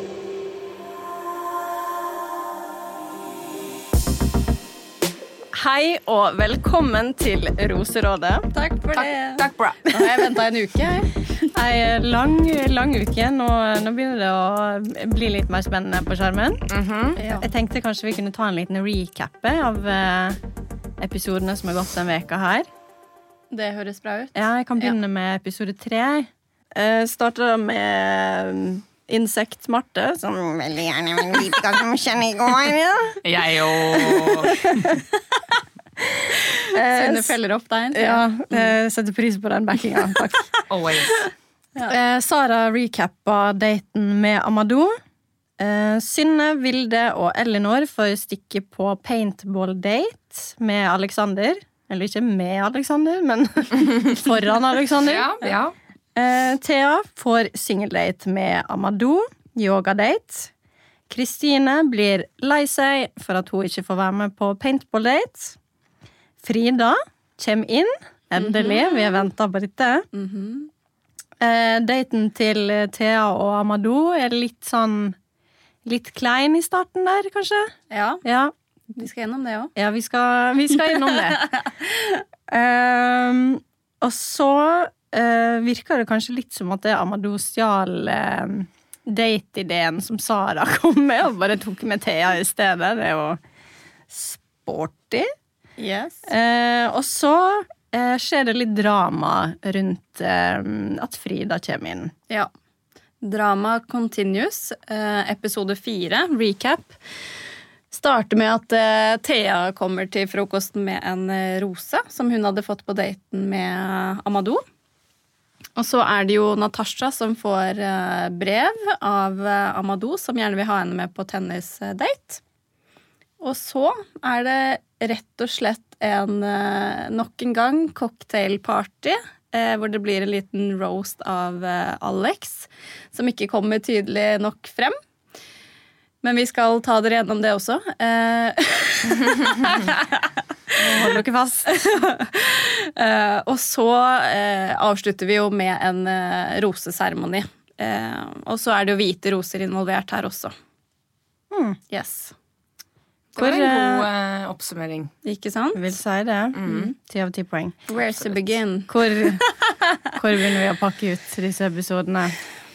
Hei og velkommen til Roserådet. Takk for det. Takk, bra. Nå har jeg venta en uke. jeg. Ei lang, lang uke. Nå, nå begynner det å bli litt mer spennende på skjermen. Jeg tenkte kanskje vi kunne ta en liten recap av eh, episodene som har gått den veka her. Det høres bra ut. Ja, jeg kan begynne med episode tre. Uh, starter da med mm, Insekt-Marte, som veldig gjerne vil vite hva som skjedde i går. Ja. Jeg òg. Sunne feller opp deg. Ja, eh, setter pris på den backinga. Takk. Always. Eh, Sara recappa daten med Amadou. Eh, Synne, Vilde og Elinor får stikke på paintball-date med Alexander. Eller ikke med Alexander, men foran Alexander. Ja, ja. Eh, Thea får singeldate med Amadou. Yogadate. Kristine blir lei seg for at hun ikke får være med på paintball-date. Frida kommer inn. Endelig. Vi har venta på dette. eh, daten til eh, Thea og Amadou er litt sånn Litt klein i starten der, kanskje. Ja, Ja, Vi skal gjennom det òg. ja, vi skal, vi skal innom det. Ehm, og så eh, virker det kanskje litt som at det er Amadou stjal ehm, date-ideen som Sara kom med, og bare tok med Thea i stedet. Det er jo sporty. Yes. Eh, og så eh, skjer det litt drama rundt ehm, at Frida kommer inn. Ja. Drama continues. Eh, episode fire, recap. Starter med at eh, Thea kommer til frokosten med en eh, rose som hun hadde fått på daten med Amadou. Og så er det jo Natasha som får eh, brev av eh, Amadou, som gjerne vil ha henne med på tennisdate. Og så er det rett og slett en eh, nok en gang cocktailparty. eh, Hvor det blir en liten roast av eh, Alex, som ikke kommer tydelig nok frem. Men vi skal ta dere gjennom det også. Eh, Hold dere fast. eh, og så eh, avslutter vi jo med en eh, roseseremoni. Eh, og så er det jo hvite roser involvert her også. Yes. Det var Hvor, en god Mm. eh, oppsummering. Ikke sant? Vil si det. Mm, Ti av ti poeng. Where's to begin? Hvor, hvor begynner vi å pakke ut disse episodene?